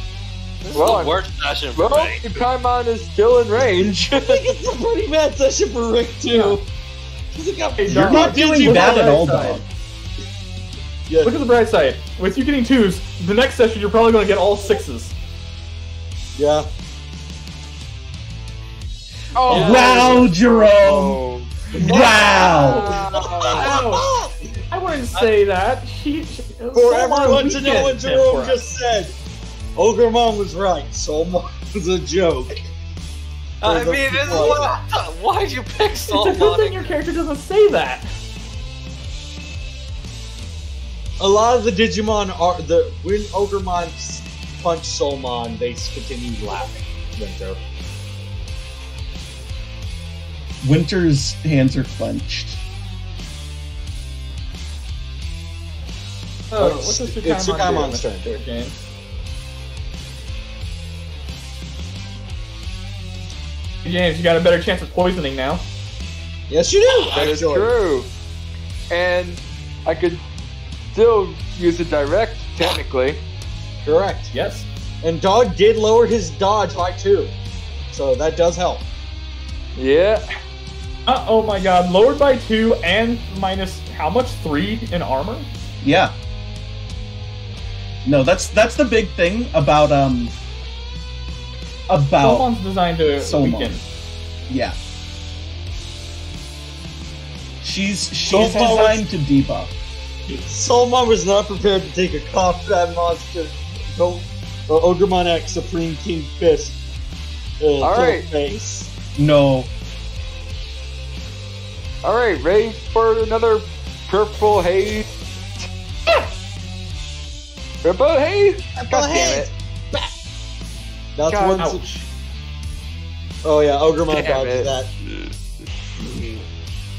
This is Well, the I'm- worst session for Well, me. Paimon is still in range. I think it's a pretty bad session for Rick, too. He's like, Hey, You're Dog, not doing Digimon bad at all, outside. dog. Yeah. Look at the bright side. With you getting twos, the next session you're probably going to get all sixes. Yeah. oh, Wow, Jerome! Oh. Wow! Ow. I wouldn't say that. She, she, uh, For everyone to know what Jerome just said, Ogremon was right. Soulmon was a joke. I mean, this is what. Why'd you pick It's a good thing your character doesn't say that. A lot of the Digimon are the when Ogremon s- punch Soulmon, they s- continue laughing. Winter. Winter's hands are clenched. Oh, It's- what's this it's Tsukaimon Tsukaimon's turn. Mr. James? James, you got a better chance of poisoning now. Yes, you do. That is actually. true. And I could still use a direct, technically. Correct. Yes. And Dog did lower his dodge by two, so that does help. Yeah. Uh, oh my god, lowered by two and minus how much? Three in armor? Yeah. No, that's that's the big thing about um about Someone's designed to Soulmon. weaken. yeah. She's she's Soulmon- designed to debuff. Soulmon was not prepared to take a combat monster. No, uh, Ogremon X Supreme King Fist. Uh, All to the. Face. No, All right, ready for another purple haze? purple haze? God damn it! That's God, one. Ouch. Oh yeah, Ogremon Damn dodged that.